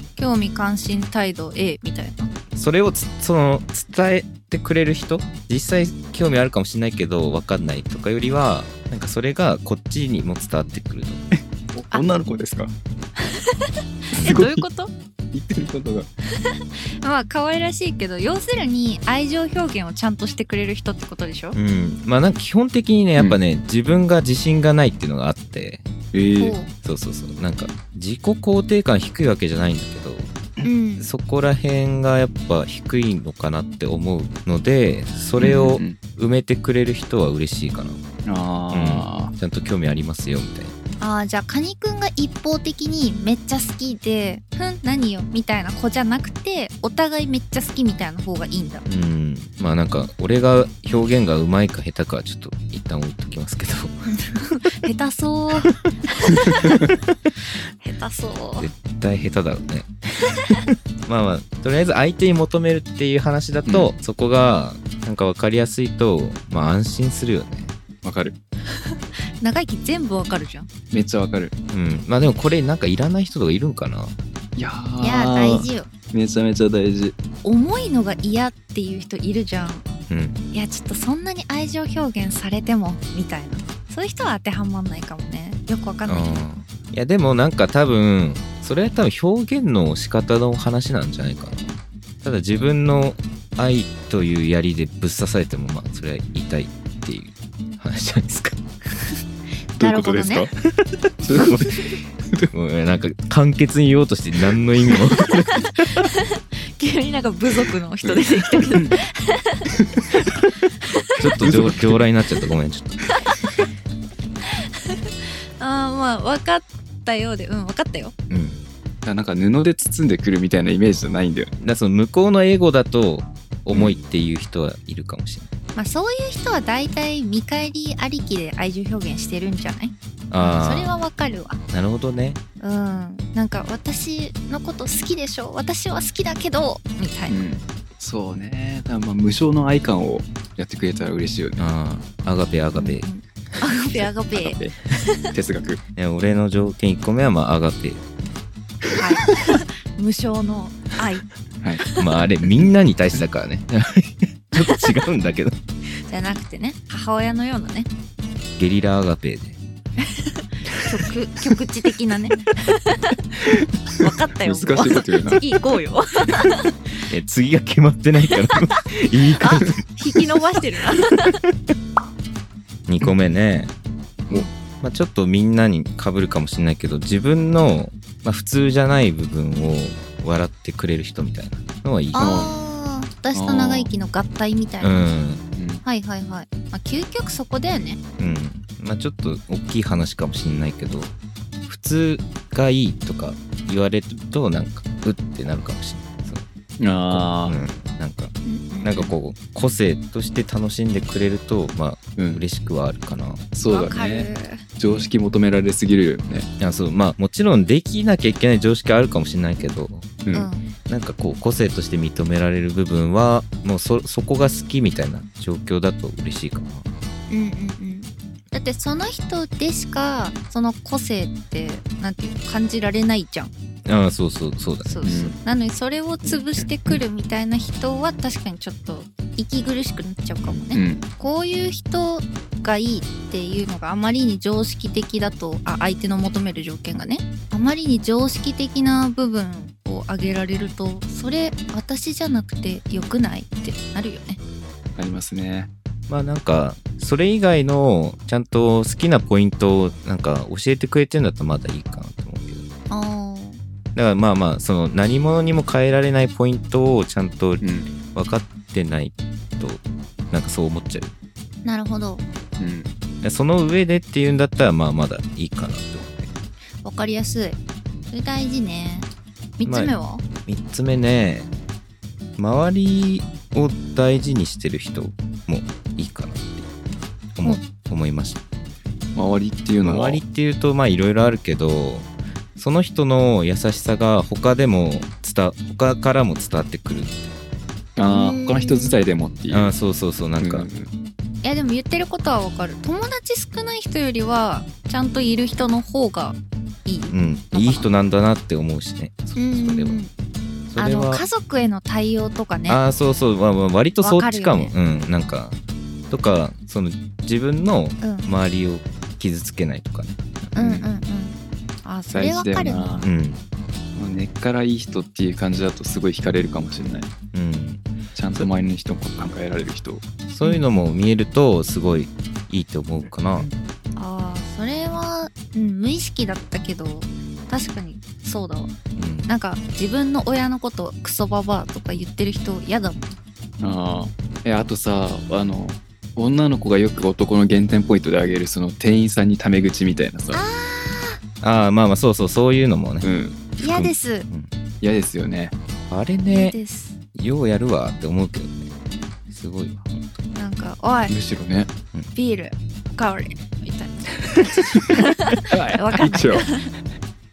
興味関心態度 A みたいなう。それをつ、その、伝えてくれる人実際興味あるかもしれないけど、わかんないとかよりは、なんかそれがこっちにも伝わってくると。あ女の子ですかえすどごういいうこと 言ってることが。まあ可愛らしいけど要するに愛情表現をちゃんとしてくれる人ってことでしょ、うん。まあなんか基本的にね、やっぱね、自分が自信がないっていうのがあって、ええこそうそうそうなんか自己肯定感低いわけじゃないんだけうどうんそこら辺がやっぱ低いのかなって思うのでそれをうんうん埋めてくれる人は嬉しいかな、あちゃんと興味ありますよみたいなああじゃあカニくんが一方的にめっちゃ好きで「ふん何よ」みたいな子じゃなくてお互いめっちゃ好きみたいな方がいいんだうんまあなんか俺が表現がうまいか下手かはちょっと一旦置いときますけど 下手そう 下手そう絶対下手だろうねまあまあとりあえず相手に求めるっていう話だと、そこがなんか分かりやすいとまあ安心するよねあ、わかる。長生き全部わかるじゃんめっちゃわかる。うんまあでもこれなんかいらない人とかいるんかないやーいやー大。事よめちゃめちゃ大事。重いのが嫌っていう人いるじゃんうんいやちょっとそんなに愛情表現されてもみたいなそういう人は当てはまんないかもねよくわかんないけどいやでもなんか多分それは多分表現の仕方の話なんじゃないかなただ自分の愛という槍でぶっ刺されてもまあそれは痛いっていう話じゃないですかなるほどね そういうこと ごめんなんか簡潔に言おうとして何の意味も急になんか部族の人出てきたけど ちょっと上上来になっちゃったごめんちょっとああまあ分かったようでうん分かったようんあなんか布で包んでくるみたいなイメージじゃないんだよねだからその向こうの英語だと重いっていう人はいるかもしれない、まあそういう人は大体見返りありきで愛情表現してるんじゃないそれはあわかるわあなるほどねうんなんか私のこと好きでしょ私は好きだけどみたいな、ん、そうねだからまあ無償の愛感をやってくれたら嬉しいよねああアガペアガペ、うんアガペアガペアガペ哲学ね俺の条件1個目はまあアガペはい 無償の愛じまああれみんなに対してだからね ちょっと違うんだけどゃなくてね母親のようなねゲリラアガペで局局地的なね分かったよ難しいこと言うな次行こうよえ次が決まってないから言い換えて引き伸ばしてるな2個目ねおまあ、ちょっとみんなに被るかもしれないけど自分の、まあ、普通じゃない部分を笑ってくれる人みたいなのはいいかあー私と長生きの合体みたいもうな、んはいはいはい、まあ、究極そこだよねうんまあちょっと大きい話かもしれないけど普通がいいとか言われるとなんかうってなるかもしれないそうああうん、なんかうんなんかこう個性として楽しんでくれるとまあうん、嬉しくはあるかなそうだね常識求められすぎるよねいやそうまあもちろんできなきゃいけない常識はあるかもしれないけどうん、わかるなんかこう個性として認められる部分はもうそそこが好きみたいな状況だと嬉しいかなうん、うんうんうんだってその人でしかその個性ってなんていうの感じられないじゃんああそうそうそうだねそうそう、なのにそれを潰してくるみたいな人は確かにちょっと息苦しくなっちゃうかもね、うんこういう人がいいっていうのがあまりに常識的だとあ相手の求める条件がねあまりに常識的な部分を挙げられるとそれ私じゃなくてよくないってなるよねありますねまあなんかそれ以外のちゃんと好きなポイントをなんか教えてくれてるんだったらまだいいかなと思うけどあーだからまあまあその何者にも変えられないポイントをちゃんとうん、分かってないとなんかそう思っちゃうなるほどうん、でその上でっていうんだったらまあまだいいかなと思っわかりやすいそれ大事ね3つ目は、て3つ目ね周りを大事にしてる人もいいかなって思,、思いました周りっていうのは周りっていうとまあいろいろあるけどその人の優しさが他でも伝わ他からも伝わってくるああ他の人伝いでもっていうああそうそうそうなんか、いうやでも言ってることはわかる友達少ない人よりはちゃんといる人の方がいい、うん、いい人なんだなって思うしね。そそれは。そあれのは。家族への対応とかねああ、そうそう、まあ、まあ割とそっちかも。わうん、なんか。とか、その自分のうん周りを傷つけないとかね。うんうんうんあそれわかるな大事だよなうん。まあ根っからいい人っていう感じだとすごい惹かれるかもしれないうん。ちゃんと周りの人も考えられる人そういうのも見えると、すごいいいと思うかな。あーそれは、うん、無意識だったけど確かにそうだわうん。なんか自分の親のことクソババアとか言ってる人嫌だもんああえあとさあの女の子がよく男の減点ポイントであげるその店員さんにタメ口みたいなさああ、まあまあ、そうそう、そういうのもねう。ん嫌です嫌ですよねあれ嫌ね、ですようやるわって思うけどね。すごいわ。本当になんか「おいむしろねビールおかわり」みたいわかんない一応